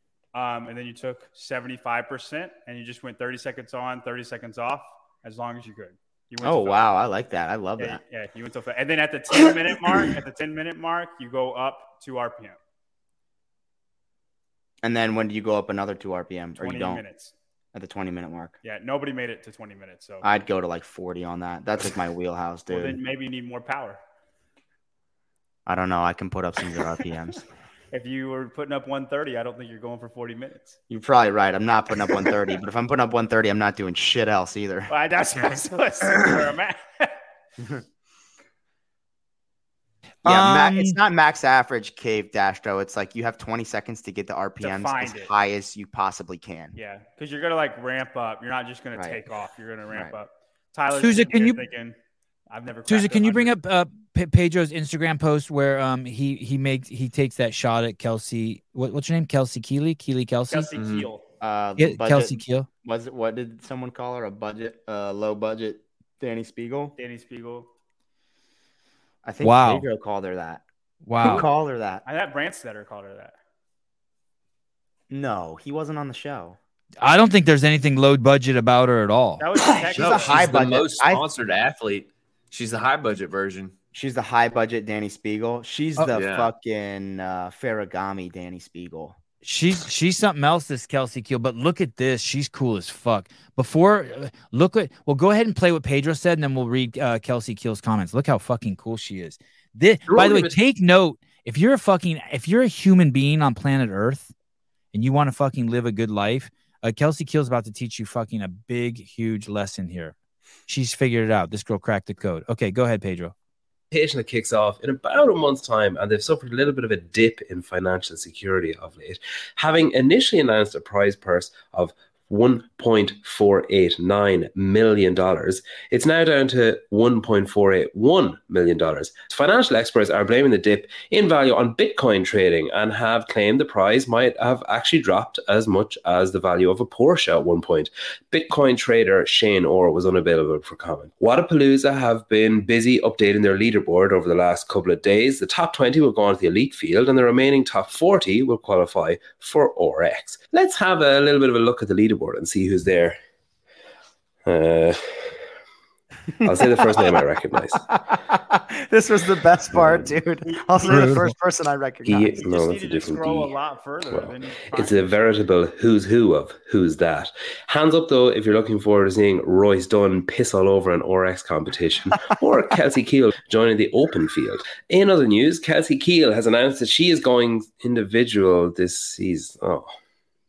Um, and then you took 75% and you just went 30 seconds on, 30 seconds off as long as you could. You went Oh, to- wow. I like that. I love Yeah, that. yeah, you went so fast. And then at the 10 minute mark, at the 10 minute mark, you go up to RPM, And then when do you go up another two RPM or 20 you don't minutes. at the 20 minute mark? Yeah, nobody made it to 20 minutes. So I'd go to like 40 on that. That's like my wheelhouse, dude. Well, then maybe you need more power. I don't know. I can put up some good RPMs. If you were putting up 130, I don't think you're going for 40 minutes. You're probably right. I'm not putting up 130, but if I'm putting up 130, I'm not doing shit else either. Well, that's, that's where I'm at. Yeah, ma- Um, it's not max average cave dash though. It's like you have 20 seconds to get the RPMs as find it. high as you possibly can. yeah, because you're gonna like ramp up. You're not just gonna Right. take off. You're gonna ramp Right. up. Tyler, Sousa, can you- Thinking, I've never. Susan, cracked can you bring 100. up uh, Pe- Pedro's Instagram post where um he he makes he takes that shot at Kelsey? What, what's your name? Kelsey Keeley? Keeley Kelsey? Kelsey Mhm. Keel? Uh, Yeah, budget- Kelsey Keel. Was it what did someone call her? A budget, uh, low budget Danny Spiegel? Danny Spiegel? I think Wow. Pedro called her that. Who Wow. called her that? I that Brandstetter called her that. No, he wasn't on the show. I don't think there's anything low budget about her at all. That was She's a high the budget. most I- sponsored athlete. She's the high budget version. She's the high budget Danny Spiegel. She's Oh, the yeah. fucking uh, Farragami Danny Spiegel. She's she's something else, this Kelsey Keel. But look at this, she's cool as fuck. Before, uh, look at well, go ahead and play what Pedro said, and then we'll read uh, Kelsey Keel's comments. Look how fucking cool she is. This, You're by the only way, mis- take note if you're a fucking if you're a human being on planet Earth, and you want to fucking live a good life, uh, Kelsey Keel's about to teach you fucking a big, huge lesson here. She's figured it out. This girl cracked the code. Okay, go ahead, Pedro. patient that kicks off in about a month's time, and they've suffered a little bit of a dip in financial security of late, having initially announced a prize purse of $1.489 million. It's now down to $1.481 million. Financial experts are blaming the dip in value on Bitcoin trading and have claimed the prize might have actually dropped as much as the value of a Porsche at one point. Bitcoin trader Shane Orr was unavailable for comment. Wadapalooza have been busy updating their leaderboard over the last couple of days. The top 20 will go on to the elite field, and the remaining top 40 will qualify for ORX. Let's have a little bit of a look at the leaderboard and see who's there. Uh, I'll say the first name I recognize. this was the best part, dude. I'll say the first person I He, recognize. no, you that's just a needed to different scroll D. a lot further. Well, than you It's find a it. veritable who's who of who's that. Hands up though if you're looking forward to seeing Royce Dunn piss all over an RX competition or Kelsey Keel joining the open field. In other news, Kelsey Keel has announced that she is going individual this season. Oh.